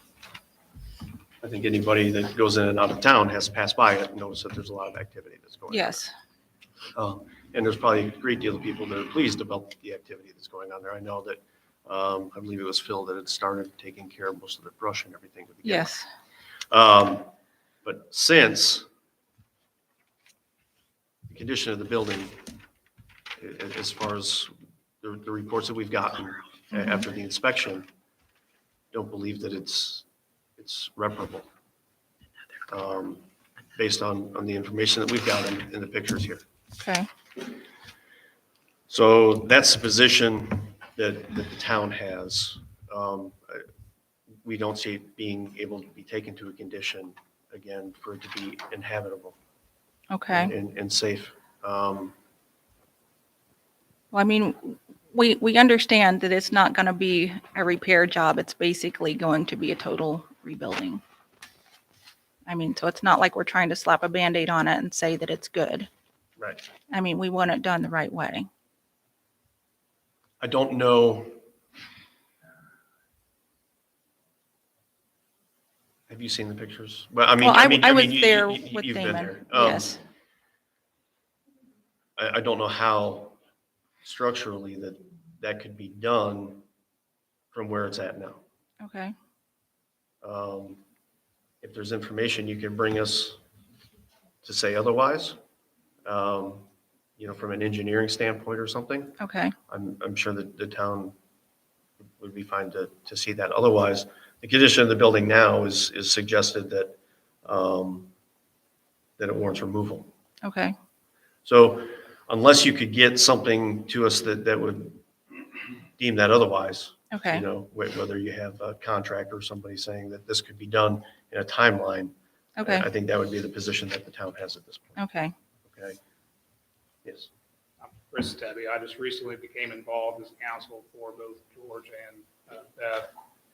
I think anybody that goes in and out of town has to pass by it and notice that there's a lot of activity that's going on. Yes, Um, And there's probably a great deal of people that are pleased about the activity that's going on there. I know that, um, I believe it was Phil that had started taking care of most of the brush and everything with the gas. yes. Um, But since the condition of the building, a- a- as far as the the reports that we've gotten a- after the inspection, don't believe that it's, it's reparable. um, Based on, on the information that we've got in, in the pictures here. Okay, So that's the position that, that the town has. Um, I- We don't see it being able to be taken to a condition, again, for it to be inhabitable okay. and, and safe. Um, Well, I mean, we, we understand that it's not going to be a repair job. It's basically going to be a total rebuilding. I mean, so it's not like we're trying to slap a Band-Aid on it and say that it's good. Right. I mean, we want it done the right way. I don't know. Have you seen the pictures? Well, I mean, Well, I I, mean, I I was mean, you- there you- you- with you've been Damon. there. Um, Yes, I, I don't know how structurally that, that could be done from where it's at now. okay, Um, If there's information you can bring us to say otherwise, um, you know, from an engineering standpoint or something, okay, I'm, I'm sure that the town would be fine to, to see that. Otherwise, the condition of the building now is, is suggested that, um, that it warrants removal. okay. So unless you could get something to us that, that would deem that otherwise, you Okay, know, wh- whether you have a contract or somebody saying that this could be done in a timeline. I- okay, I think that would be the position that the town has at this point, okay, okay? Yes, I'm Chris Stebby. I just recently became involved as counsel for both George and uh, Beth